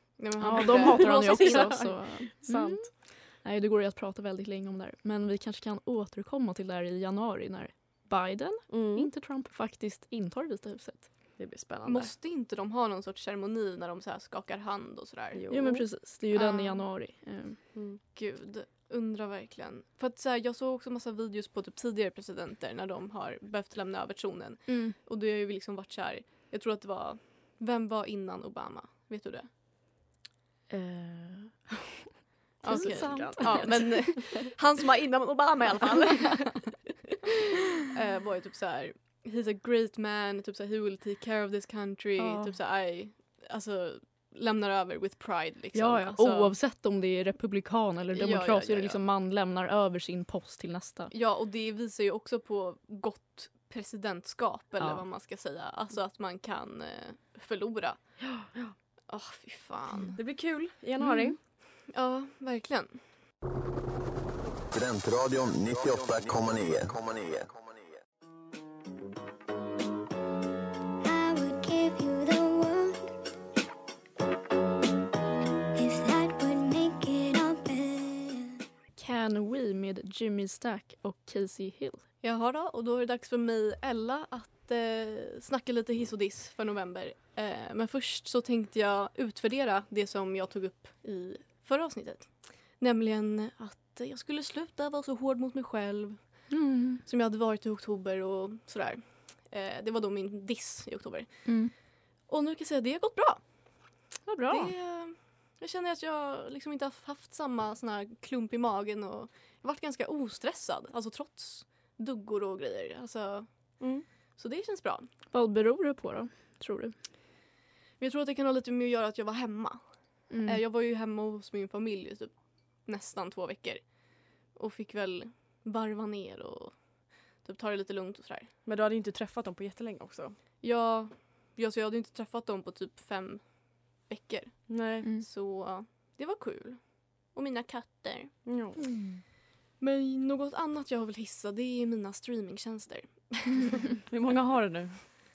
men ja han de borde hatar han ju låsas in. också. Så. Mm. Sant. Nej, det går ju att prata väldigt länge om det här. Men vi kanske kan återkomma till det här i januari när Biden, Mm. inte Trump, faktiskt intar Vita huset. Det blir spännande. Måste inte de ha någon sorts ceremoni när de så här skakar hand och sådär? Jo. Jo, men precis. Det är ju den i Ah. januari. Ehm, Mm. Gud, undrar verkligen. För att så här, jag såg också massa videos på typ tidigare presidenter när de har behövt lämna över tronen. Och det har ju liksom varit så här, jag tror att det var, vem var innan Obama? Vet du det? Eh, Okej. Precis. Ja, men han som var innan Obama i alla fall. Eh, var ju typ så här, he's a great man, typ så här, he will take care of this country, Ja. typ så här, I, alltså lämnar över with pride liksom. ja, ja. Alltså, Oavsett om det är republikan eller Ja, ja, demokrat så ja, är det ja. liksom man lämnar över sin post till nästa. Ja, och det visar ju också på gott presidentskap eller Ja. vad man ska säga. Alltså att man kan eh, förlora. Ja. Åh, fy fan. Mm. Det blir kul i januari. Ja, verkligen. Studentradion 98,9. I would give you the world if that would make it all better. Can We med Jimmy Stack och Casey Hill. Jaha då, och då är det dags för mig, Ella, att eh, snacka lite hiss och diss för november. Eh, men först så tänkte jag utvärdera det som jag tog upp i förra avsnittet. Nämligen att jag skulle sluta vara så hård mot mig själv som jag hade varit i oktober och sådär. Eh, det var då min diss i oktober. Mm. Och nu kan jag säga att det har gått bra. Vad bra. Det, eh, jag känner att jag liksom inte har haft samma sån här klump i magen och jag har varit ganska ostressad, alltså trots duggor och grejer. Alltså, Mm. Så det känns bra. Vad beror det på då, tror du? Men jag tror att det kan ha lite med att göra att jag var hemma. Eh, Eh, Jag var ju hemma hos min familj i typ nästan två veckor och fick väl varva ner och typ ta det lite lugnt och sådär. Men du hade ju inte träffat dem på jättelänge också. Ja, ja så jag hade inte träffat dem på typ fem veckor. Nej. Mm. Så det var kul. Och mina katter. Ja. Men något annat jag vill hissa det är mina streamingtjänster. Hur många har du nu?